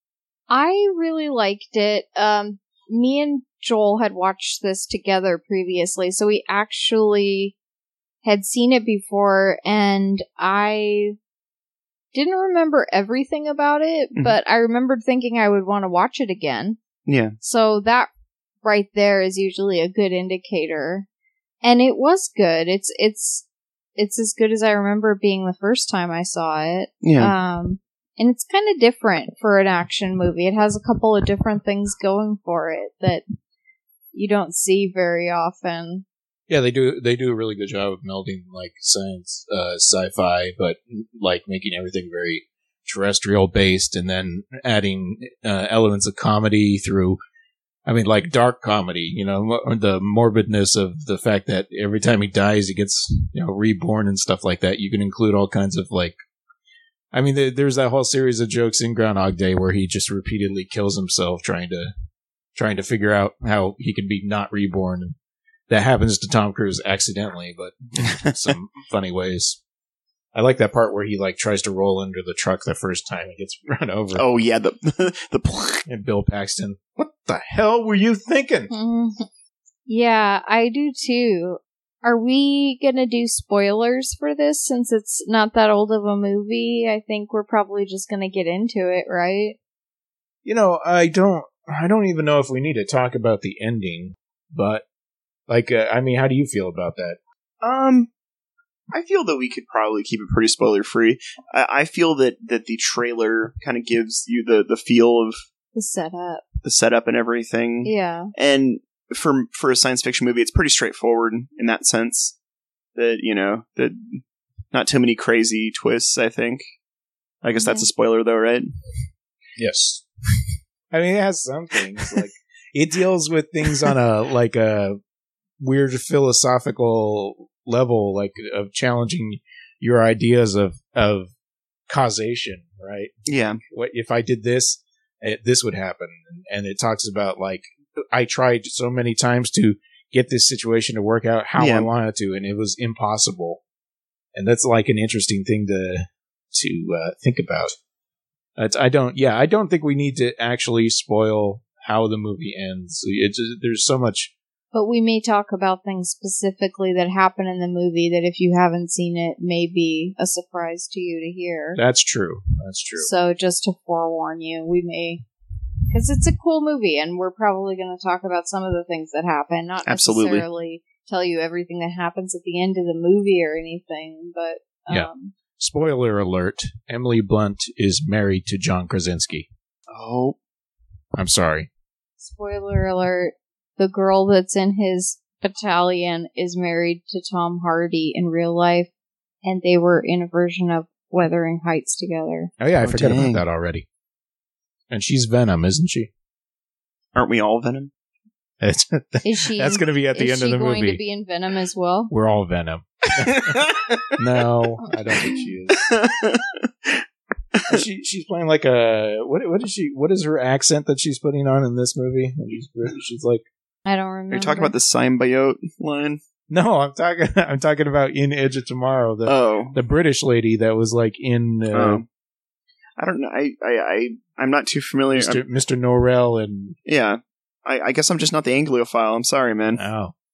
I really liked it. Um, me and Joel had watched this together previously, so we actually had seen it before, and I didn't remember everything about it, Mhm. but I remembered thinking I would want to watch it again. Yeah. So that right there is usually a good indicator. And it was good. It's it's it's as good as I remember it being the first time I saw it. Yeah. Um, and it's kind of different for an action movie. It has a couple of different things going for it that you don't see very often. Yeah, they do they do a really good job of melding like science, uh, sci-fi, but like making everything very terrestrial based, and then adding uh, elements of comedy through. I mean, like dark comedy, you know, mo- the morbidness of the fact that every time he dies, he gets you know reborn and stuff like that. You can include all kinds of like. I mean, there, there's that whole series of jokes in Groundhog Day where he just repeatedly kills himself trying to trying to figure out how he can be not reborn and that happens to Tom Cruise accidentally, but in some funny ways. I like that part where he like tries to roll under the truck the first time and gets run over. oh yeah. The the And Bill Paxton, what the hell were you thinking? Hmm. yeah, I do too. Are we going to do spoilers for this since it's not that old of a movie? I think we're probably just going to get into it, right? You know, I don't, I don't even know if we need to talk about the ending, but like, uh, I mean, how do you feel about that? Um, I feel that we could probably keep it pretty spoiler free. I, I feel that that the trailer kind of gives you the the feel of The setup. the setup and everything. Yeah. And for for a science fiction movie, it's pretty straightforward in that sense. That you know, that not too many crazy twists. I think. I guess that's a spoiler, though, right? Yes. I mean, it has some things like it deals with things on a like a weird philosophical level, like of challenging your ideas of of causation, right? Yeah, What if I did this, it, this would happen, and, and it talks about like I tried so many times to get this situation to work out how Yeah. I wanted to, and it was impossible. And that's like an interesting thing to to uh, think about. It's, I don't. Yeah, I don't think we need to actually spoil how the movie ends. It's, there's so much. But we may talk about things specifically that happen in the movie that if you haven't seen it may be a surprise to you to hear. That's true. That's true. So just to forewarn you, we may because it's a cool movie, and we're probably going to talk about some of the things that happen. Not Absolutely. necessarily tell you everything that happens at the end of the movie or anything, but um, Yeah. Spoiler alert: Emily Blunt is married to John Krasinski. Oh, I'm sorry. spoiler alert: the girl that's in his battalion is married to Tom Hardy in real life, and they were in a version of Wuthering Heights together. Oh yeah, I Oh, forgot dang. about that already. And she's Venom, isn't she? aren't we all Venom? That's, Is she? that's going to be at the end is of she the going movie. to be in Venom as well? We're all Venom. No, I don't think she is. And she she's playing like a what? What is she? What is her accent that she's putting on in this movie? And She's, she's like, I don't Are remember. you talking about the symbiote line? no, I'm talking. I'm talking about in Edge of Tomorrow, the Oh, the British lady that was like in uh, Um, I don't know. I, I, I, I'm not too familiar. I'm- Mr. Mr. Norrell and yeah. I, I guess I'm just not the Anglophile. I'm sorry, man. oh,